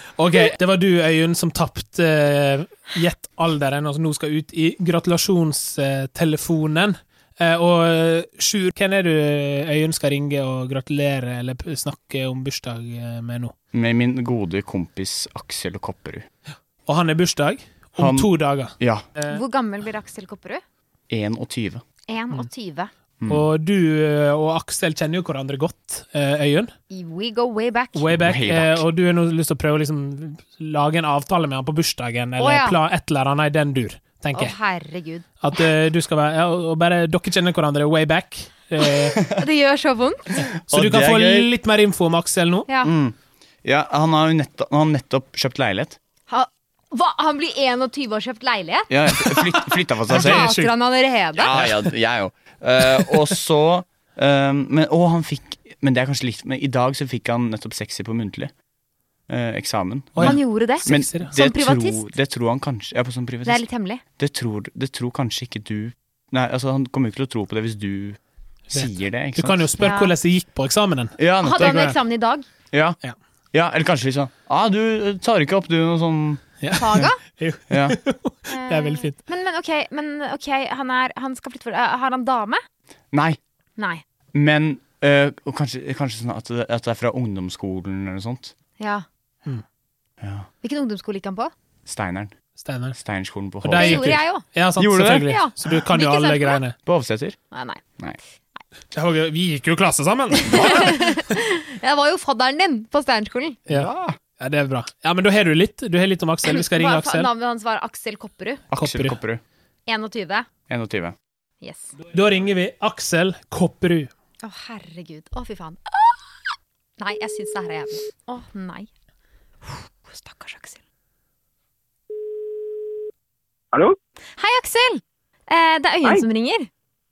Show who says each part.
Speaker 1: Ok, Det var du, Øyunn, som tapte eh, gjett alderen, og som nå skal ut i gratulasjonstelefonen. Eh, og eh, Sjur, hvem er du Øyunn skal ringe og gratulere eller p- snakke om bursdag eh, med nå?
Speaker 2: Med min gode kompis Aksel Kopperud.
Speaker 1: Og han er bursdag om
Speaker 2: Han-
Speaker 1: to dager.
Speaker 2: Ja,
Speaker 1: Eh.
Speaker 3: Hvor gammel blir Aksel Kopperud?
Speaker 2: 21.
Speaker 1: Mm.
Speaker 3: 21.
Speaker 1: Og du eh, og Aksel kjenner jo hverandre godt, eh, Øyunn.
Speaker 3: We go way back.
Speaker 1: Way back.
Speaker 2: Way
Speaker 1: Eh,
Speaker 2: back.
Speaker 1: og du har nå lyst til å prøve å liksom, lage en avtale med han på bursdagen, eller
Speaker 3: Å, ja.
Speaker 1: pla- et eller annet i den dur,
Speaker 3: Å,
Speaker 1: tenker jeg.
Speaker 3: herregud.
Speaker 1: At eh, du skal være ja, og- og bare, Dere kjenner hverandre way back. Eh,
Speaker 3: Det gjør så vondt.
Speaker 1: så
Speaker 2: Og
Speaker 1: du kan
Speaker 2: det er
Speaker 1: få
Speaker 2: gøy.
Speaker 1: litt mer info om Aksel nå.
Speaker 3: Ja.
Speaker 2: Mm. Ja, han har jo nettopp, han har nettopp kjøpt leilighet.
Speaker 3: Ha, hva? Han blir 21 og kjøpt leilighet?
Speaker 2: Ja, flyt, flytta for seg selv.
Speaker 1: sjukt.
Speaker 3: Hater han allerede?
Speaker 2: Ja, ja, jeg òg. og så eh, men, Og han fikk Men det er kanskje litt Men i dag så fikk han nettopp sexy på muntlig eh, eksamen.
Speaker 1: Å, ja.
Speaker 3: Han gjorde det.
Speaker 2: Men
Speaker 1: Sexy, ja.
Speaker 2: det
Speaker 3: Som privatist?
Speaker 2: Tror, det tror han kanskje Ja, på sånn privatist.
Speaker 3: Det er litt hemmelig.
Speaker 2: det, tror, det tror kanskje ikke du Nei, altså han kommer jo ikke til å tro på det hvis du sier det.
Speaker 1: Du
Speaker 2: ikke
Speaker 1: kan jo
Speaker 2: sant?
Speaker 1: spørre
Speaker 3: Ja.
Speaker 1: hvordan det gikk på eksamen.
Speaker 2: Ja,
Speaker 3: Hadde han
Speaker 2: nettopp.
Speaker 3: eksamen i dag?
Speaker 2: Ja.
Speaker 1: Ja.
Speaker 2: ja, eller kanskje litt sånn ah, Du tar ikke opp, du, noe sånn
Speaker 1: Ja.
Speaker 3: Faga?
Speaker 1: Jo,
Speaker 2: Ja.
Speaker 1: det er veldig fint.
Speaker 3: Eh, Men, men ok, men, ok, han, er, han skal flytte for eh, Har han dame?
Speaker 2: Nei.
Speaker 3: Nei.
Speaker 2: Men øh, og kanskje, kanskje sånn at det, at det er fra ungdomsskolen eller noe sånt.
Speaker 3: Ja.
Speaker 2: Ja.
Speaker 3: Hvilken ungdomsskole gikk han på?
Speaker 2: Steineren.
Speaker 1: Steinar.
Speaker 2: Steinerskolen på
Speaker 1: Og
Speaker 2: Hov-
Speaker 3: Det
Speaker 1: Nei,
Speaker 3: gjorde jeg òg.
Speaker 1: Ja, sant,
Speaker 2: Gjorde du det?
Speaker 1: selvfølgelig.
Speaker 3: Ja.
Speaker 1: Så du kan jo
Speaker 3: Ikke
Speaker 1: alle
Speaker 3: sant?
Speaker 1: greiene.
Speaker 2: på Hovseter.
Speaker 3: Nei, nei.
Speaker 2: Nei.
Speaker 1: Det var gøy. Vi gikk jo klasse sammen!
Speaker 3: Jeg var jo fadderen din på Steinerskolen.
Speaker 1: Ja.
Speaker 2: Ah,
Speaker 1: ja, det er bra. Ja, Men da har du litt. Du har litt om Aksel. Vi skal ringe
Speaker 3: Hva- fa-
Speaker 1: Aksel.
Speaker 3: Navnet hans var Aksel Kopperud.
Speaker 2: Aksel
Speaker 1: Kopperud.
Speaker 2: Kopperud.
Speaker 3: 21.
Speaker 2: 21.
Speaker 3: Yes. Å,
Speaker 1: Da ringer vi Aksel Kopperud.
Speaker 3: herregud. Å, fy faen. Nei, jeg syns det her er jævlig. Å, nei. Stakkars Aksel.
Speaker 4: Hallo?
Speaker 3: Hei, Aksel! Eh, det er Øyunn
Speaker 4: Hei.
Speaker 3: som ringer.